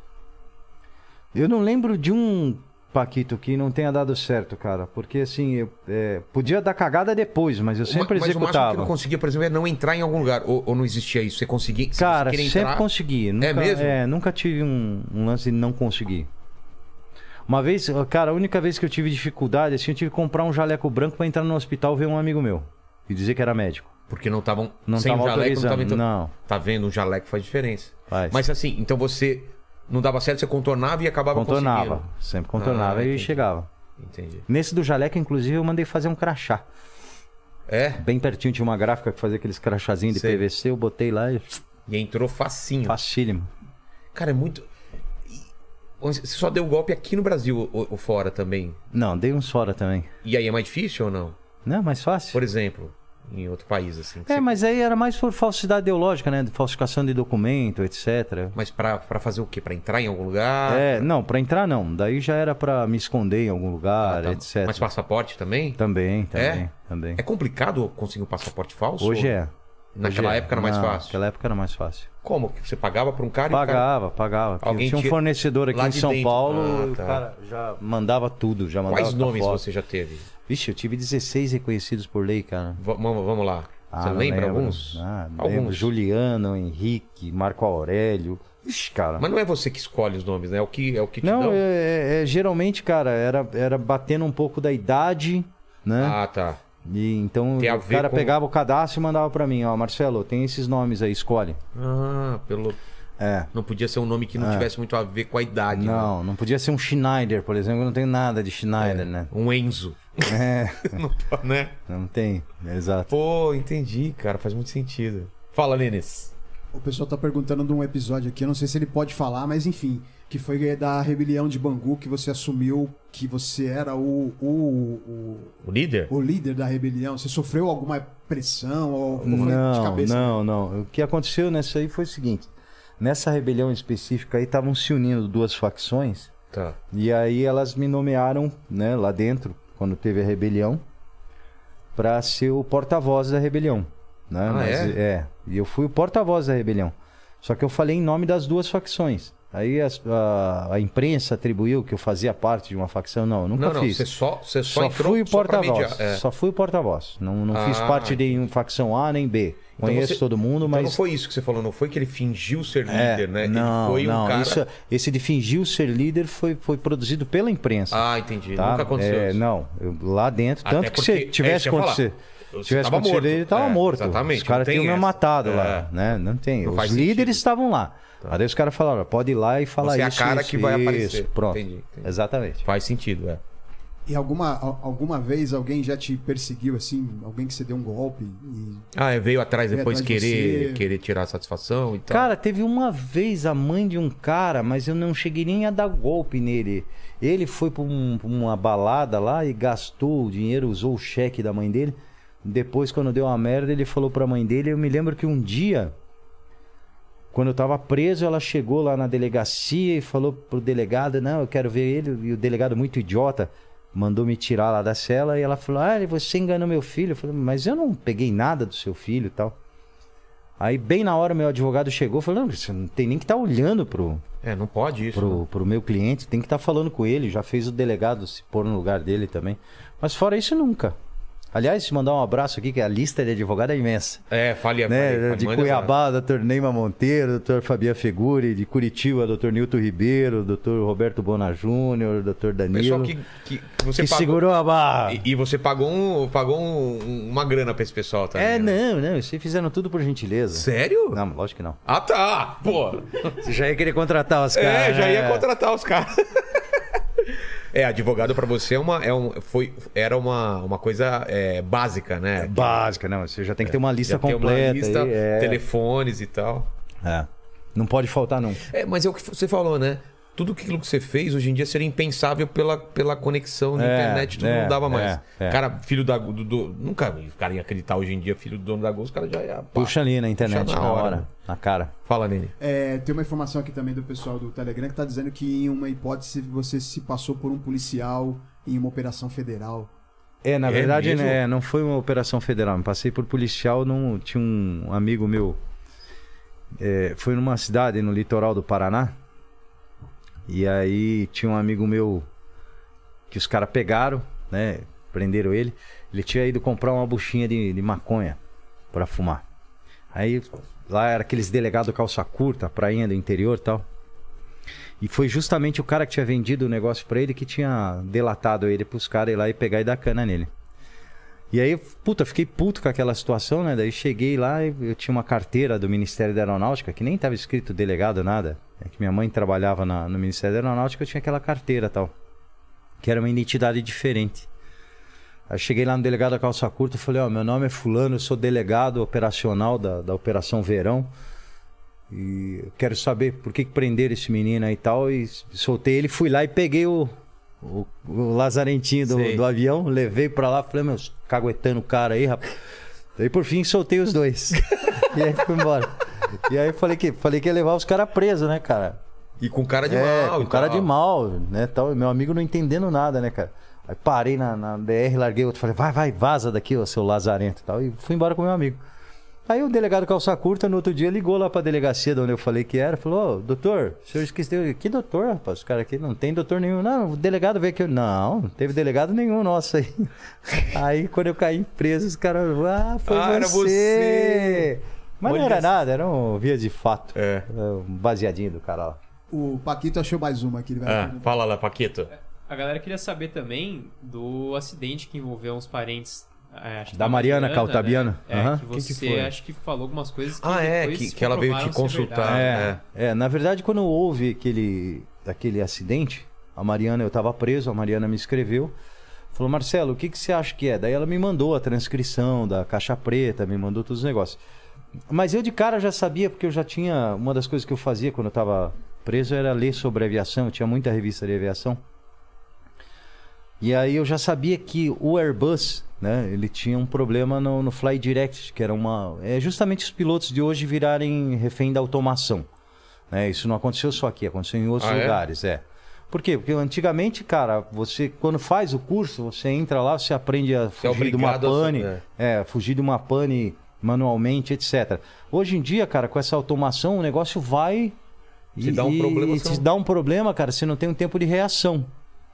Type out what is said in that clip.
Eu não lembro de um Paquito que não tenha dado certo, cara. Porque assim, eu, é, podia dar cagada depois, mas eu O ma- sempre mas o máximo que eu executava. não conseguia, por exemplo, é não entrar em algum lugar. Ou, ou não existia isso. Você conseguia. se Cara, você queria sempre entrar, é consegui. Nunca, é, mesmo? nunca tive um, um lance de não conseguir. Uma vez, cara, a única vez que eu tive dificuldade, assim, eu tive que comprar um jaleco branco pra entrar no hospital ver um amigo meu e dizer que era médico. Porque não estavam. Não Sem um tava jaleco, não autorizando. estavam. Não. Tá vendo? Um jaleco faz diferença. Faz. Mas assim, então você. Não dava certo, você contornava e acabava Contornava, sempre contornava Ah, e entendi. chegava. conseguindo. Entendi. Nesse do jaleco, inclusive, eu mandei fazer um crachá. É? Bem pertinho tinha uma gráfica que fazia aqueles crachazinhos de Sei. PVC, eu botei lá e E entrou facinho. facílimo. Cara, é muito. E- Você só deu golpe aqui no Brasil ou, ou fora também. Não, dei uns fora também. E aí é mais difícil ou não? Não, mais fácil. Por exemplo, em outro país, assim. que É, você- mas aí era mais por falsidade ideológica, né? Falsificação de documento, etc. Mas pra, pra fazer o quê? Pra entrar em algum lugar? É, não, pra entrar não. Daí já era pra me esconder em algum Ah, lugar, tá. etc. Mas passaporte também? Também, também, É? também. É complicado conseguir um passaporte falso? Hoje é. Naquela Hoje é. época era mais Não, fácil. Naquela época era mais fácil. Como? Que Você pagava pra um cara e o cara... Pagava, pagava. Aqui Alguém tinha um tinha- fornecedor aqui lá em de São dentro. Paulo, Ah, tá. o cara já mandava tudo, já mandava Quais com a nomes foto. você já teve? Vixe, eu tive 16 reconhecidos por lei, cara. V- vamos vamos lá. Ah, você não lembra lembro. alguns? Ah, alguns. lembro. Juliano, Henrique, Marco Aurélio. Ixi, cara. Mas não é você que escolhe os nomes, né? É o que, é o que te Não, dão. é, é- é- geralmente, cara, era, era batendo um pouco da idade, né? Ah, tá. E então Tem a o ver cara com- pegava o cadastro e mandava pra mim, ó, Marcelo, tem esses nomes aí, escolhe. Ah, pelo... É. Não podia ser um nome que não tivesse muito a ver com a idade. né? Não, não podia ser um Schneider, por exemplo, eu não tenho nada de Schneider, né? Um Enzo. É, Não pode, né? não tem, exato. Pô, entendi, cara. Faz muito sentido. Fala, Lênis. O pessoal tá perguntando de um episódio aqui, eu não sei se ele pode falar, mas enfim, que foi da rebelião de Bangu, que você assumiu que você era o, o, O líder? o, o líder da rebelião. Você sofreu alguma pressão ou, ou foi de Não, né? cabeça? não, não. O que aconteceu nessa aí foi o seguinte: nessa rebelião específica aí estavam se unindo duas facções Tá. e aí elas me nomearam, né, lá dentro quando teve a rebelião, para ser o porta-voz da rebelião, né? Ah, é? E eu fui o porta-voz da rebelião. Só que eu falei em nome das duas facções. Aí as- a, a imprensa atribuiu que eu fazia parte de uma facção. Não, eu nunca não, não. fiz. Você só, você só, Só entrou fui o só pra porta-voz. mediar. É. Só fui o porta-voz. Não, não fiz Ah. parte de nenhuma facção A nem B. Então Conheço você- todo mundo, Então não mas. foi isso que você falou, não foi que ele fingiu ser É, líder, né? Não, ele foi não. um cara. isso- é- esse de fingir ser líder foi, foi produzido pela imprensa. Ah, entendi. tá? Nunca aconteceu É, isso. Não, eu- lá dentro. Até tanto que porque- se tivesse é isso que eu ia acontecido. falar. Você Tivesse tava acontecido, morto. ele tava É, morto. exatamente, Os caras não tem tinham me essa. matado lá. É. Né? Não tem. Não os faz líderes sentido. Tá. estavam lá. Aí os caras falaram: pode ir lá e falar Você é a isso. cara isso, que vai isso. aparecer. Pronto. Entendi, entendi. Exatamente. Faz sentido, é. E alguma, al- alguma vez alguém já te perseguiu assim? Alguém que você deu um golpe? E... Ah, é, veio atrás Veio depois atrás de querer, você. querer tirar a satisfação e tal. Cara, teve uma vez a mãe de um cara, mas eu não cheguei nem a dar golpe nele. Ele foi pra, um- pra uma balada lá e gastou o dinheiro, usou o cheque da mãe dele. Depois, quando deu uma merda, ele falou pra mãe dele. Eu me lembro que um dia, quando eu tava preso, ela chegou lá na delegacia e falou pro delegado: Não, eu quero ver ele. E o delegado, muito idiota, mandou me tirar lá da cela. E ela falou: Ah, você enganou meu filho. Eu falei: Mas eu não peguei nada do seu filho e tal. Aí, bem na hora, meu advogado chegou e falou: Não, você não tem nem que estar olhando pro, É, não pode isso. né? pro, pro meu cliente, tá tem que estar falando com ele. Já fez o delegado se pôr no lugar dele também. Mas fora isso, nunca. Aliás, te mandar um abraço aqui, que a lista de advogado é imensa. É, falha, né? falha, de manda- Cuiabá, doutor Neymar Monteiro, doutor Fabia Figuri, de Curitiba, doutor Nilton Ribeiro, doutor Roberto Bona Júnior, doutor Pessoal Danilo, que, que, que, que você pagou- segurou a barra. E, e você pagou, um, pagou um- uma grana pra esse pessoal também. É, né? não, não, vocês fizeram tudo por gentileza. Sério? Não, lógico que não. Ah, tá. Pô. Você já ia querer contratar os caras. É, já ia né? contratar os caras. É, advogado pra você é uma, é um, foi, era uma, uma coisa é, básica, né? Básica, não, você já tem que ter uma lista Já tem completa. uma lista, aí, é. telefones e tal. É. Não pode faltar, não. É, mas é o que você falou, né? Tudo aquilo que você fez hoje em dia seria impensável pela, pela conexão na É, internet, tudo é, não dava mais. é, é. Cara, filho da. Do, do- nunca o cara ia acreditar hoje em dia, filho do dono da Gol, os caras já ia. pá. Puxa ali na internet, Puxa na, na hora, hora, na cara. Fala, Nene. É, tem uma informação aqui também do pessoal do Telegram que tá dizendo que em uma hipótese você se passou por um policial em uma operação federal. É, na É verdade, mesmo? né, não foi uma operação federal. Me passei por policial, não tinha um amigo meu. é, foi numa cidade no litoral do Paraná. E aí tinha um amigo meu que os caras pegaram, né? Prenderam ele. Ele tinha ido comprar uma buchinha de, de maconha pra fumar. Aí lá era aqueles delegados calça curta, prainha do interior e tal. E foi justamente o cara que tinha vendido o negócio pra ele que tinha delatado ele pros caras ir lá e pegar e dar cana nele. E aí, puta, fiquei puto com aquela situação, né? Daí cheguei lá e eu tinha uma carteira do Ministério da Aeronáutica, que nem tava escrito delegado, nada. É que minha mãe trabalhava na- no Ministério da Aeronáutica, eu tinha aquela carteira e tal. Que era uma identidade diferente. Aí cheguei lá no delegado da calça curta e falei, ó, meu nome é fulano, eu sou delegado operacional da, da Operação Verão. E eu quero saber por que que prenderam esse menino aí e tal. E soltei ele, fui lá e peguei o, o, o lazarentinho do, Sei. do avião, levei pra lá, falei, meu, caguetando o cara aí, rapaz. Daí por fim soltei os dois. e aí fui embora. E aí falei que, falei que ia levar os caras presos, né, cara? E com cara de é, mal. então. com e cara tal. de mal, né? Tal. E Meu amigo não entendendo nada, né, cara? Aí parei na, na BR, larguei outro, falei, vai, vai, vaza daqui, ó, seu lazarento e tal. E fui embora com meu amigo. Aí o delegado calça curta, no outro dia, ligou lá pra delegacia de onde eu falei que era, falou, ô, doutor, o senhor esqueceu. Que doutor, rapaz? Os caras aqui não tem doutor nenhum. Não, o delegado veio aqui. Eu, Não, não teve delegado nenhum nosso aí. aí quando eu caí preso, os caras, ah, foi Ah, era você. você. Mas não Olha era só. nada, era um via de fato. É. Um baseadinho do cara lá. O Paquito achou mais uma aqui. né? Ele vai Ah, fala lá, Paquito. A galera queria saber também do acidente que envolveu uns parentes. é, acho que Da Mariana Caltabiano? Né? É, Aham. que que você foi? acho que falou algumas coisas que Ah, é, depois que- que ela veio te comprovaram ser consultar, verdade. É, é, na verdade, quando houve aquele, aquele acidente, a Mariana, eu estava preso, a Mariana me escreveu, falou, Marcelo, o que, que você acha que é? Daí ela me mandou a transcrição da caixa preta, me mandou todos os negócios. Mas eu de cara já sabia, porque eu já tinha. Uma das coisas que eu fazia quando eu estava preso era ler sobre aviação, eu tinha muita revista de aviação. E aí eu já sabia que o Airbus, né, ele tinha um problema no, no Fly Direct, que era uma. É justamente os pilotos de hoje virarem refém da automação. né? Isso não aconteceu só aqui, aconteceu em outros Ah, é? lugares, é. Por quê? Porque antigamente, cara, você quando faz o curso, você entra lá, você aprende a é fugir de uma obrigado a- pane, é. é, fugir de uma pane manualmente, etc. Hoje em dia, cara, com essa automação, o negócio vai Se dá um problema, e você se não- dá um problema, cara, você não tem um tempo de reação.